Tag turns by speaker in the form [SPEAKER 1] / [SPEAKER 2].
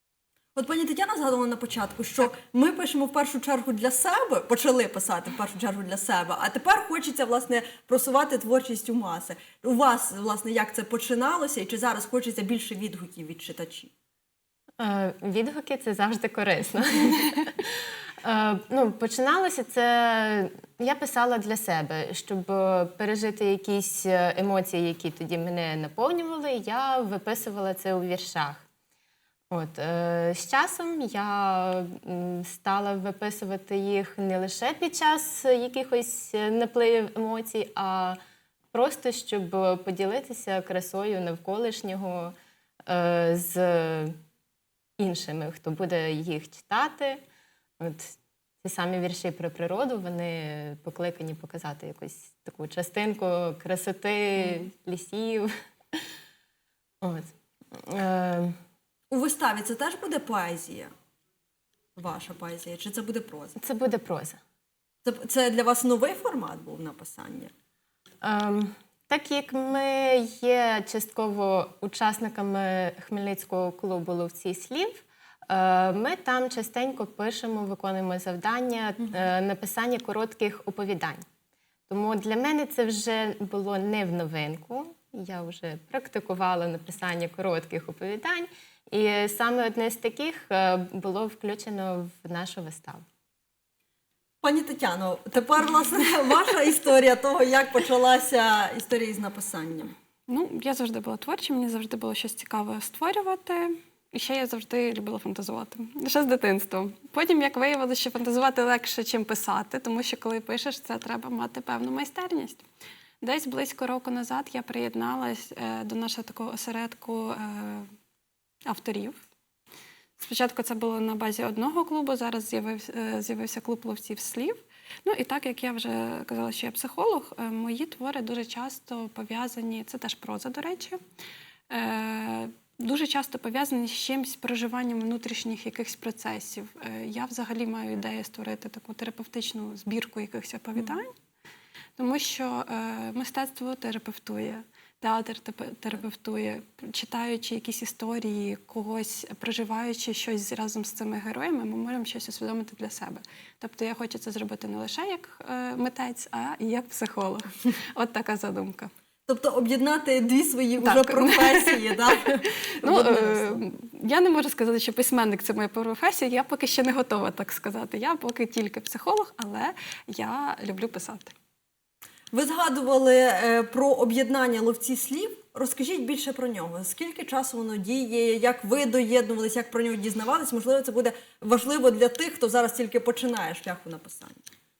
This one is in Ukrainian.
[SPEAKER 1] От пані Тетяна згадувала на початку, що ми пишемо в першу чергу для себе, почали писати в першу чергу для себе, а тепер хочеться власне просувати творчість у маси. У вас, власне, як це починалося, і чи зараз хочеться більше відгуків від читачів?
[SPEAKER 2] Е, Відгуки це завжди корисно. Е, Ну, починалося це. Я писала для себе, щоб пережити якісь е, емоції, які тоді мене наповнювали, я виписувала це у віршах. От, е, з часом я стала виписувати їх не лише під час якихось е, напливів емоцій, а просто щоб поділитися красою навколишнього е, з іншими, хто буде їх читати. От ці самі вірші про природу, вони покликані показати якусь таку частинку красоти лісів. От. Е,
[SPEAKER 1] У виставі це теж буде поезія? Ваша поезія, чи це буде проза?
[SPEAKER 2] це буде проза.
[SPEAKER 1] Це, це для вас новий формат був написання?
[SPEAKER 2] Ем, так як ми є частково учасниками Хмельницького клубу ловці слів, е, ми там частенько пишемо, виконуємо завдання е, написання коротких оповідань. Тому для мене це вже було не в новинку. Я вже практикувала написання коротких оповідань, і саме одне з таких е, було включено в нашу виставу.
[SPEAKER 1] Пані Тетяно, тепер власне ваша історія того, як почалася історія з написанням.
[SPEAKER 3] Ну, я завжди була творча, мені завжди було щось цікаве створювати. І ще я завжди любила фантазувати. Ще з дитинства. Потім, як виявилося, що фантазувати легше, ніж писати, тому що коли пишеш, це треба мати певну майстерність. Десь близько року назад я приєдналась е, до нашого такого осередку е, авторів. Спочатку це було на базі одного клубу, зараз з'явився, е, з'явився клуб ловців слів. Ну і так як я вже казала, що я психолог, е, мої твори дуже часто пов'язані, це теж проза, до речі, е, дуже часто пов'язані з чимось проживанням внутрішніх якихось процесів. Я взагалі маю ідею створити таку терапевтичну збірку якихось оповідань. Тому що мистецтво терапевтує, театр терапевтує, читаючи якісь історії, когось проживаючи щось разом з цими героями, ми можемо щось усвідомити для себе. Тобто я хочу це зробити не лише як е, митець, а і як психолог. От така задумка.
[SPEAKER 1] Тобто об'єднати дві свої
[SPEAKER 3] Так.
[SPEAKER 1] вже професії, так?
[SPEAKER 3] Ну,
[SPEAKER 1] одне
[SPEAKER 3] е, я не можу сказати, що письменник це моя професія. Я поки ще не готова так сказати. Я поки тільки психолог, але я люблю писати.
[SPEAKER 1] Ви згадували е, про об'єднання ловці слів. Розкажіть більше про нього. Скільки часу воно діє, як ви доєднувались, як про нього дізнавались? Можливо, це буде важливо для тих, хто зараз тільки починає шлях у написанні.